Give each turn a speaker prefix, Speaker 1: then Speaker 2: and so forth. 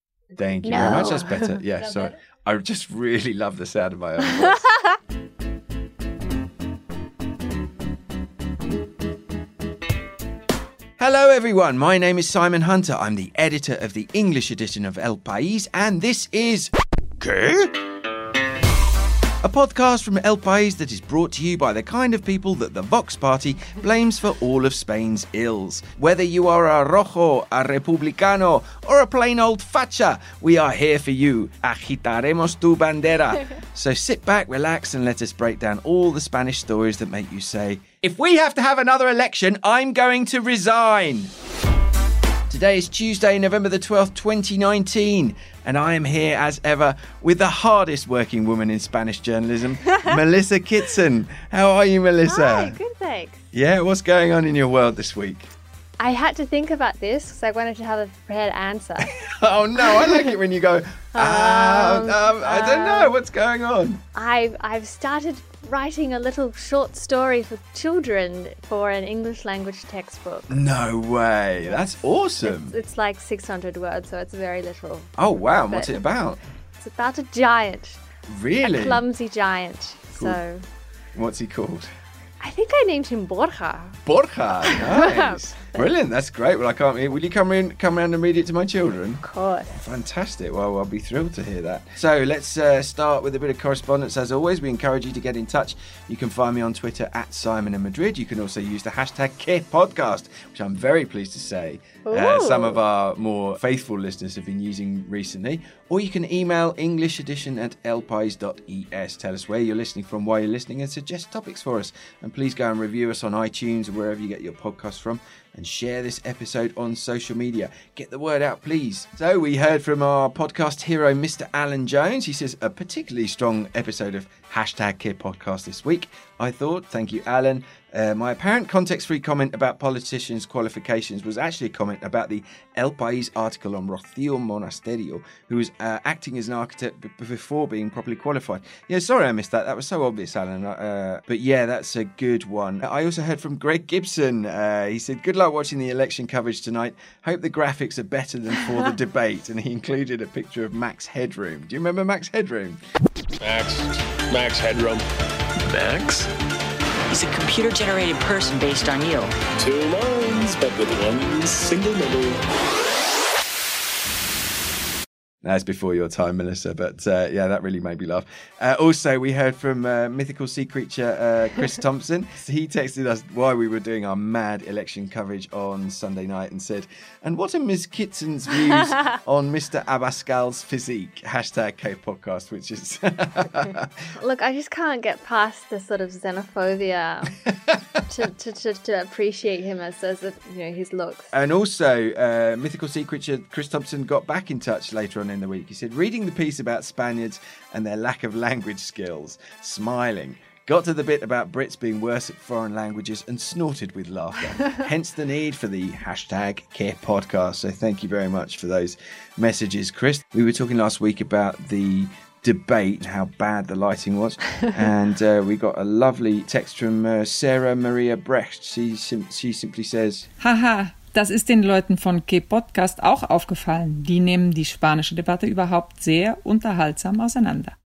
Speaker 1: Thank you very much. That's better. Yeah,
Speaker 2: That
Speaker 1: sorry.
Speaker 2: better?
Speaker 1: I just really love the sound of my own voice. Hello, everyone. My name is Simon Hunter. I'm the editor of the English edition of El País, and this is. ¿Qué? A podcast from El País that is brought to you by the kind of people that the Vox Party blames for all of Spain's ills. Whether you are a rojo, a republicano, or a plain old facha, we are here for you. Agitaremos tu bandera. so sit back, relax, and let us break down all the Spanish stories that make you say, if we have to have another election, I'm going to resign. Today is Tuesday, November the 12th, 2019, and I am here as ever with the hardest working woman in Spanish journalism, Melissa Kitson. How are you, Melissa?
Speaker 2: Hi, good thanks.
Speaker 1: Yeah, what's going on in your world this week?
Speaker 2: I had to think about this because I wanted to have a prepared answer.
Speaker 1: Oh no, I like it when you go, um,
Speaker 2: Um,
Speaker 1: um, I don't know, what's going on?
Speaker 2: I've I've started writing a little short story for children for an English language textbook.
Speaker 1: No way, that's awesome.
Speaker 2: It's, it's like 600 words, so it's very little.
Speaker 1: Oh wow, what's it about?
Speaker 2: It's about a giant,
Speaker 1: Really?
Speaker 2: a clumsy giant.
Speaker 1: Cool.
Speaker 2: So
Speaker 1: What's he called?
Speaker 2: I think I named him Borja.
Speaker 1: Borja. Nice. Brilliant. That's great. Well, I can't. Will you come in, come around and read it to my children?
Speaker 2: Of course.
Speaker 1: Fantastic. Well, I'll be thrilled to hear that. So let's uh, start with a bit of correspondence. As always, we encourage you to get in touch. You can find me on Twitter at Simon in Madrid. You can also use the hashtag Podcast, which I'm very pleased to say uh, some of our more faithful listeners have been using recently. Or you can email English edition at elpais.es. Tell us where you're listening from, why you're listening, and suggest topics for us. And please go and review us on iTunes or wherever you get your podcasts from. And share this episode on social media. Get the word out, please. So, we heard from our podcast hero, Mr. Alan Jones. He says a particularly strong episode of hashtag Kid Podcast this week. I thought, thank you, Alan. Uh, my apparent context free comment about politicians' qualifications was actually a comment about the El País article on Rocío Monasterio, who was uh, acting as an architect b- before being properly qualified. Yeah, sorry I missed that. That was so obvious, Alan. Uh, but yeah, that's a good one. I also heard from Greg Gibson. Uh, he said, Good luck watching the election coverage tonight. Hope the graphics are better than for the debate. And he included a picture of Max Headroom. Do you remember Max Headroom?
Speaker 3: Max. Max Headroom.
Speaker 4: Max?
Speaker 5: He's a computer generated person based on you.
Speaker 3: Two lines, but with one single number.
Speaker 1: That's before your time, Melissa. But uh, yeah, that really made me laugh. Uh, also, we heard from uh, mythical sea creature uh, Chris Thompson. he texted us while we were doing our mad election coverage on Sunday night and said, "And what are Ms. Kitson's views on Mr. Abascal's physique?" Hashtag Qué Podcast, which is
Speaker 2: Look, I just can't get past the sort of xenophobia to, to, to, to appreciate him as, as a, you know his looks.
Speaker 1: And also, uh, mythical sea creature Chris Thompson got back in touch later on in the week. He said, reading the piece about Spaniards and their lack of language skills, smiling. Got to the bit about Brits being worse at foreign languages and snorted with laughter. Hence the need for the hashtag Qué Podcast. So thank you very much for those messages, Chris. We were talking last week about the debate, how bad the lighting was, and uh, we got a lovely text from uh, Sarah Maria Brecht. She, sim- she simply says,
Speaker 6: Haha, das ist den Leuten von K-Podcast auch aufgefallen. Die nehmen die spanische Debatte überhaupt sehr unterhaltsam auseinander.